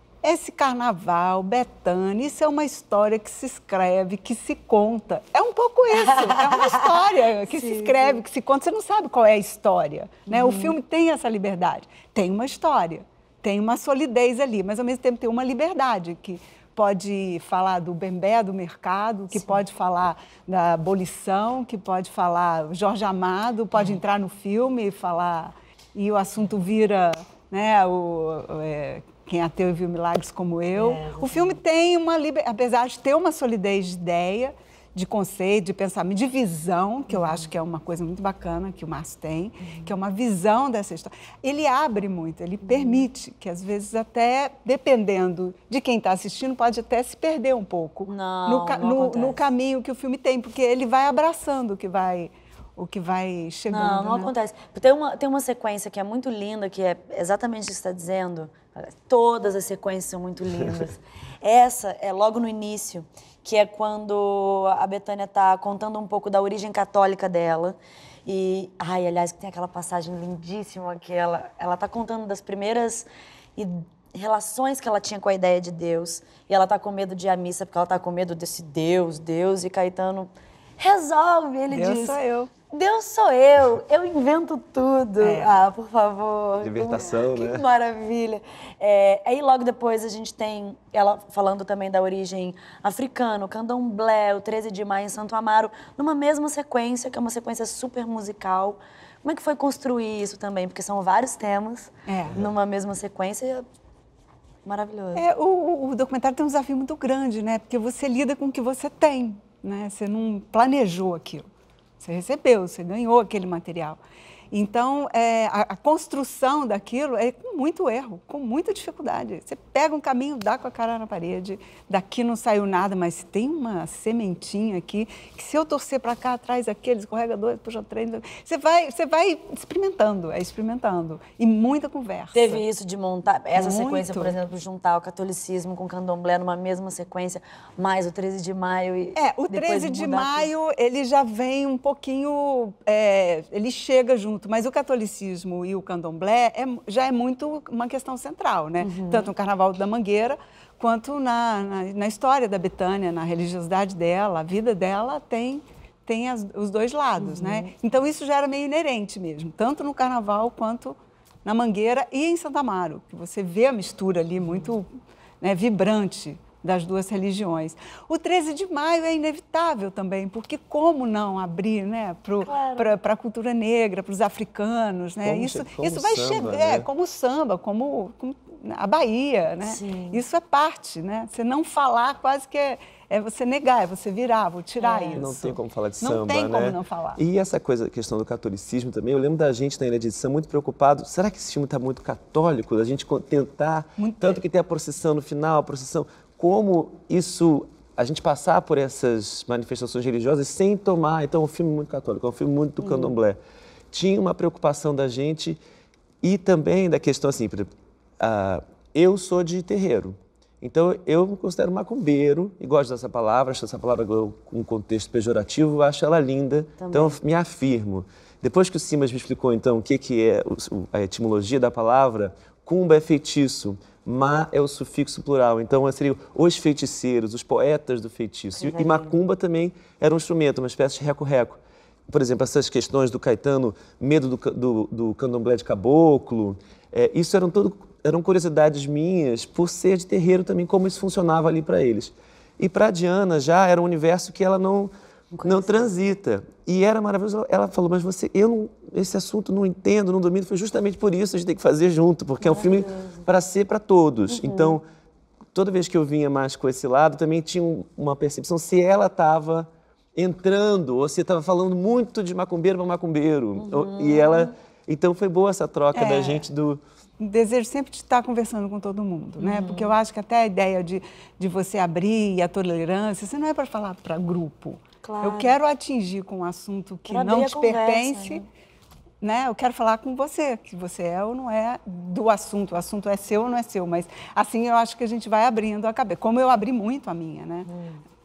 esse carnaval, Betânia, isso é uma história que se escreve, que se conta. É um pouco isso, é uma história que Sim. se escreve, que se conta. Você não sabe qual é a história. Né? Uhum. O filme tem essa liberdade. Tem uma história, tem uma solidez ali, mas ao mesmo tempo tem uma liberdade que pode falar do bembé do mercado, que Sim. pode falar da abolição, que pode falar Jorge Amado, pode uhum. entrar no filme e falar e o assunto vira né, o, é, quem é ateu e viu milagres como eu. É, o filme tem uma apesar de ter uma solidez de ideia, de conceito, de pensamento, de visão, que eu uhum. acho que é uma coisa muito bacana que o Márcio tem, que é uma visão dessa história. Ele abre muito, ele uhum. permite que às vezes até dependendo de quem está assistindo pode até se perder um pouco não, no, não no, no, caminho que o filme tem, porque ele vai abraçando o que vai o que vai chegando. Não, não né? acontece. Tem uma, tem uma sequência que é muito linda, que é exatamente o que você está dizendo, Todas as sequências são muito lindas. Essa é logo no início, que é quando a Betânia está contando um pouco da origem católica dela. E, ai, aliás, tem aquela passagem lindíssima que ela ela está contando das primeiras relações que ela tinha com a ideia de Deus. E ela está com medo de ir à missa porque ela está com medo desse Deus, Deus. E Caetano resolve, ele Deus diz. sou eu. Deus sou eu, eu invento tudo. É. Ah, por favor. Libertação, que né? maravilha. É, aí logo depois a gente tem ela falando também da origem africana, o candomblé, o 13 de maio em Santo Amaro, numa mesma sequência, que é uma sequência super musical. Como é que foi construir isso também? Porque são vários temas É. numa mesma sequência. Maravilhoso. É, o, o documentário tem um desafio muito grande, né? Porque você lida com o que você tem, né? Você não planejou aquilo. Você recebeu, você ganhou aquele material. Então, é, a, a construção daquilo é com muito erro, com muita dificuldade. Você pega um caminho, dá com a cara na parede, daqui não saiu nada, mas tem uma sementinha aqui, que se eu torcer para cá, atrás aquele, escorrega dois, puxa três, você vai, você vai experimentando, é experimentando. E muita conversa. Teve isso de montar, essa Muito. sequência, por exemplo, juntar o catolicismo com o candomblé numa mesma sequência, mais o 13 de maio e É, o depois 13 de mudar tudo. maio, ele já vem um pouquinho, é, ele chega junto, mas o catolicismo e o candomblé é- já é muito uma questão central, né? Uhum. Tanto no Carnaval da Mangueira, quanto na, na, na história da Betânia, na religiosidade dela, a vida dela tem, tem as- os dois lados, Uhum. né? Então isso já era meio inerente mesmo, tanto no Carnaval quanto na Mangueira e em Santa Amaro, que você vê a mistura ali muito né, vibrante das duas religiões. O 13 de maio é inevitável também, porque como não abrir né, para a cultura negra, para os africanos? Né? Como isso, como isso vai samba, chegar, né? é, como o samba, como, como a Bahia. Né? Sim. Isso é parte. Né? Você não falar quase que é, é você negar, é você virar, vou tirar isso. Não tem como falar de Não samba, tem né? como não falar. E essa coisa, a questão do catolicismo também, eu lembro da gente na Ilha de Edição muito preocupado, será que esse filme está muito católico? Da gente tentar, Muito. tanto que tem a procissão no final, a procissão, como isso, a gente passar por essas manifestações religiosas sem tomar, então é um filme muito católico, é um filme muito do candomblé. Tinha uma preocupação da gente e também da questão assim, ah, eu sou de terreiro, então, eu me considero macumbeiro e gosto dessa palavra, acho essa palavra com um contexto pejorativo, acho ela linda, então eu me afirmo. Depois que o Simas me explicou, então, o que, que é o- o- a etimologia da palavra, cumba é feitiço, ma é o sufixo plural, então seriam os feiticeiros, os poetas do feitiço. E, e macumba também era um instrumento, uma espécie de reco-reco. Por exemplo, essas questões do Caetano, medo do, do, do candomblé de caboclo, é, isso eram, tudo, eram curiosidades minhas, por ser de terreiro também, como isso funcionava ali para eles. E para a Diana já era um universo que ela não, não transita. E era maravilhoso. Ela- Ela falou, mas você, eu não, esse assunto não entendo, não domino. Foi justamente por isso a gente tem que fazer junto, porque é um filme para ser para todos. Então, toda vez que eu vinha mais com esse lado, também tinha um- uma percepção se ela estava entrando ou se estava falando muito de macumbeiro para macumbeiro. Ou- E ela, então foi boa essa troca da É. gente do desejo sempre de estar conversando com todo mundo, né? Uhum. Porque eu acho que até a ideia de, de você abrir a tolerância, você não é para falar para grupo. Claro. Eu quero atingir com um assunto que Pra não te conversa, pertence, né? né? Eu quero falar com você, que você é ou não é do assunto. O assunto é seu ou não é seu, mas assim eu acho que a gente vai abrindo a cabeça. Como eu abri muito a minha, né? Hum.